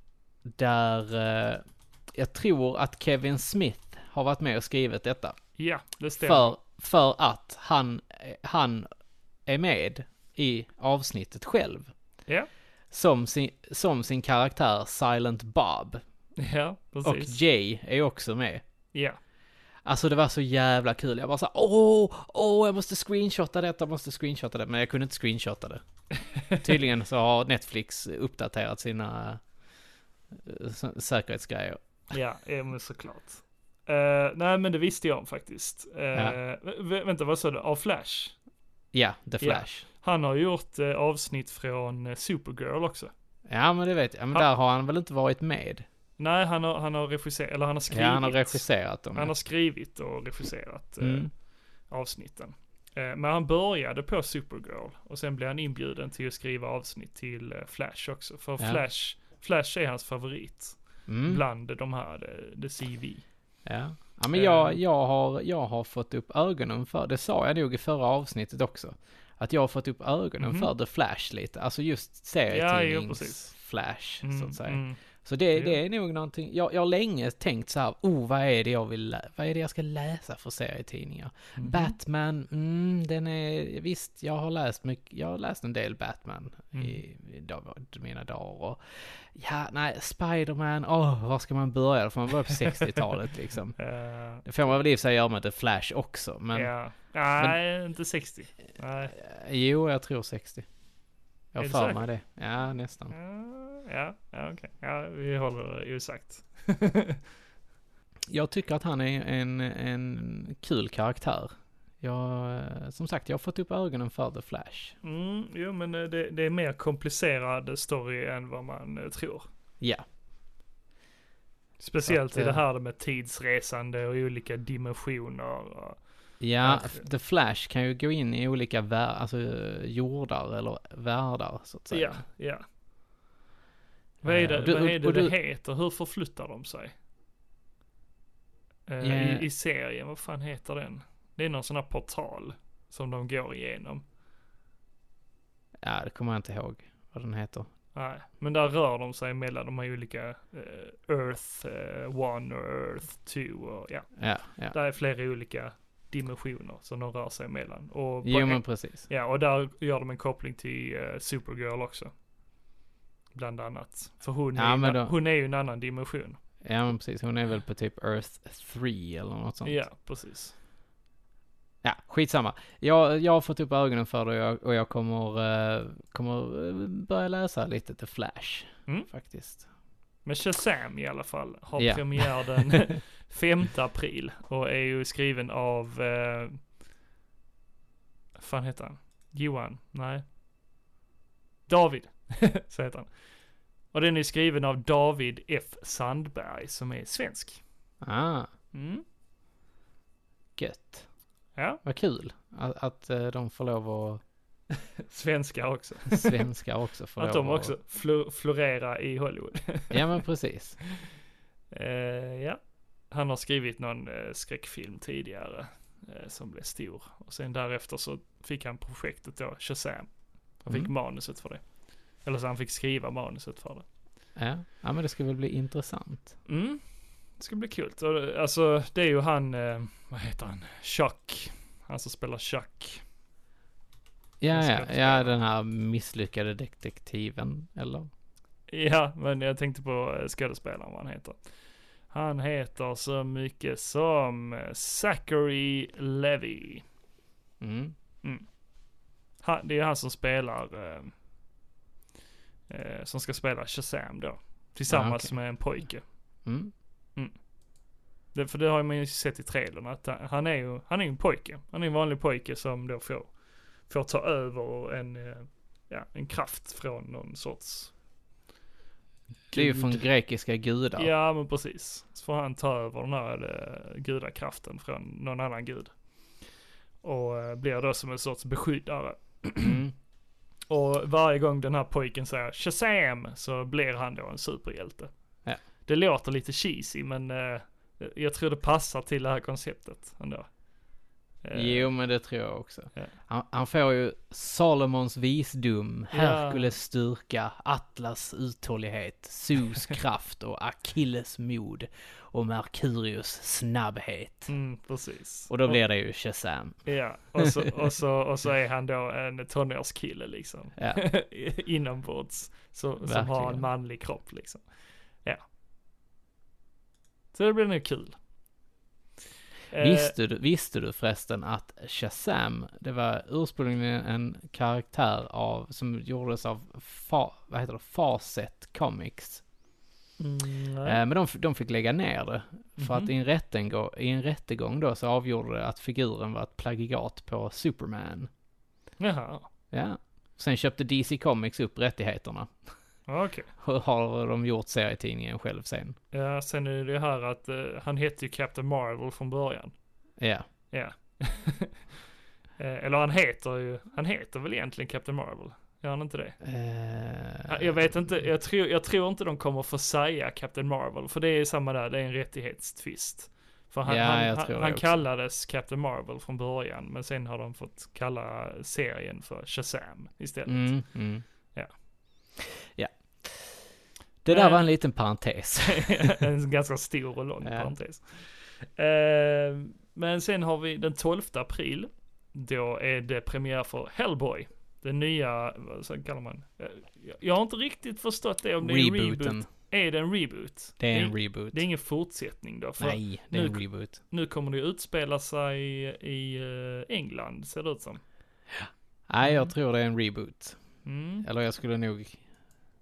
där eh, jag tror att Kevin Smith har varit med och skrivit detta. Ja, det stämmer. För För att han, eh, han är med i avsnittet själv. Ja, Som sin, som sin karaktär Silent Bob. ja precis. Och Jay är också med. ja. Alltså det var så jävla kul. Jag bara såhär, åh, åh, jag måste screenshotta detta, jag måste screenshotta det. Men jag kunde inte screenshotta det. Tydligen så har Netflix uppdaterat sina eh, s- säkerhetsgrejer. Ja, ja men såklart. Eh, nej, men det visste jag om faktiskt. Eh, Ja. vä- Vänta, vad sa du? Av Flash? Ja, The Ja. Flash. Han har gjort eh, avsnitt från eh, Supergirl också. Ja. men det vet jag. Men Ja. där har han väl inte varit med? Nej, han har, han har regisserat, eller han har skrivit. Ja, han har regisserat dem. Han har skrivit och regisserat eh, Mm. avsnitten. Eh, men han började på Supergirl och sen blev han inbjuden till att skriva avsnitt till eh, Flash också. För Ja. Flash, Flash är hans favorit Mm. bland de här, eh, The CV. Ja. ja, men jag, Eh. jag, har, jag har fått upp ögonen för, det sa jag nog i förra avsnittet också, att jag har fått upp ögonen Mhm. för The Flash lite, alltså just Ja, ja, precis. Mm, serietidnings-flash, så att säga. Så det, Ja. det är nog någonting, jag, jag har länge tänkt så här, oh vad är det jag vill, lä- vad är det jag ska läsa för serietidningar? Mhm. Batman, mm, den är, visst jag har läst mycket, jag har läst en del Batman i, Mm. i dag, mina dagar och, ja nej, Spiderman, åh, var ska man börja? Då får man börja på 60-talet liksom. Eh, Det får man väl i och för sig göra med The Flash också, men ja. Nej, inte 60. Nej. eh, jo, jag tror 60. Jag Är har du för säker? mig det. Ja, nästan. Ja, ja okej. Ja, vi håller det osagt. Jag tycker att han är en, en kul karaktär. Jag, eh, som sagt, jag har fått upp ögonen för The Flash. Mm, jo, men eh, det, det är mer komplicerad story än vad man eh, tror. Ja, Speciellt Så att, i det eh, här med tidsresande och olika dimensioner. Och, ja Verkligen. The Flash kan ju gå in i olika vär, alltså, eh, jordar eller världar, så att säga. ja, ja. Vad är det, och Eh, du- vad är det, och du- det heter? Hur förflyttar de sig? Eh, Ja. i, I serien, vad fan heter den? Det är någon sån här portal som de går igenom. Ja, det kommer jag inte ihåg vad den heter. Nej, men där rör de sig mellan de här olika eh, Earth 1 och Earth 2 och ja. Ja, ja. Där är flera olika dimensioner som de rör sig mellan. Och, på Jo, en- men precis. Ja, och där gör de en koppling till eh, Supergirl också. Bland annat. För hon, Ja, är, ju men na- då- hon är ju en annan dimension. Ja, men precis. Hon är väl på typ Earth 3 eller något sånt. Ja, precis. Ja, skitsamma. Jag, jag har fått upp ögonen för det och jag, och jag kommer, eh, kommer eh, börja läsa lite The Flash. Mm. Faktiskt. Men Shazam i alla fall har Ja. premiär den 5 april och är ju skriven av... Eh, vad fan heter han? Johan? Nej. David, så heter han. Och den är skriven av David F. Sandberg som är svensk. Ah, Mm. gött. Ja, Vad kul att, att eh, de får lov att, svenskar också. svenskar också får Att lov de också flo- florerar i Hollywood. Ja men precis. Eh, ja. Han har skrivit någon eh, skräckfilm tidigare eh, som blev stor. Och sen därefter så fick han projektet då, Shazam. Han fick Mm. manuset för det. Eller så han fick skriva manuset för det. Ja. ja, men det ska väl bli intressant. Mm. Det ska bli kul. Och, eh, Alltså det är ju han, eh, vad heter han, Chuck. Han som spelar Chuck. Ja, Jag ska ja, förstå. ja, den här misslyckade detektiven, eller? Ja, men jag tänkte på eh, skådespelaren vad han heter. Han heter så mycket som eh, Zachary Levy. Mm. Han, det är han som spelar, eh, eh, som ska spela Shazam då. Tillsammans Ah, okej. med en pojke. Mm. Det, för det har man ju sett i trailern att han- han är ju, han är ju en pojke. Han är en vanlig pojke som då får, får ta över en, eh, ja, en kraft från någon sorts Det är ju gud. från grekiska gudar. Ja men precis. Så får han ta över den här eh, gudakraften från någon annan gud. Och eh, blir då som en sorts beskyddare. Mm. Och varje gång den här pojken säger Shazam så blir han då en superhjälte. Ja. Det låter lite cheesy men eh, jag tror det passar till det här konceptet ändå. Eh, Jo, men det tror jag också. Ja. Han, han får ju Salomons visdom, Ja. Herkules styrka, Atlas uthållighet, Zeus kraft och Achilles mod och Merkurius snabbhet. Mm, precis. Och då blir det ju Shazam. Ja, och så, och, så, och så är han då en tonårskille liksom. Ja. Inombords. Så, som Verkligen. har en manlig kropp liksom. Ja. Så det blir nog kul. Eh, Visste du, visste du förresten att Shazam, det var ursprungligen en karaktär av, som gjordes av, fa, vad heter det, Facet Comics. mm, nej. Eh, men de, f- de fick lägga ner det. För Mhm. att i en, rättegång, i en rättegång då så avgjorde det att figuren var ett plagiat på Superman. Jaha, Ja. Sen köpte DC Comics upp rättigheterna. okej. Och har de gjort serietidningen själv sen. Ja, sen är det ju här att eh, han hette ju Captain Marvel från början. Ja. Ja. Eh, Eller han heter ju, han heter väl egentligen Captain Marvel? Gör han inte det? Ja, Eh, Jag vet inte, jag tror, jag tror inte de kommer få säga Captain Marvel, för det är samma där, det är en rättighetstvist. För han, Ja, jag han, tror han, det han också. kallades Captain Marvel från början, men sen har de fått kalla serien för Shazam istället. Mm, mm. Ja. Ja. Det där Eh. var en liten parentes. en ganska stor och lång Ja. parentes. Eh, men sen har vi den 12 april. Då är det premiär för Hellboy. Den nya, vad så kallar man? Eh, jag- Jag har inte riktigt förstått det om det är en Rebooten. reboot. Är det en reboot? Det är en det, reboot. det är ingen fortsättning då. För Nej, det är en nu- reboot. nu kommer det ju utspela sig i, i eh, England, ser det ut som. Nej, Mhm. jag tror det är en reboot. Mm. Eller jag skulle nog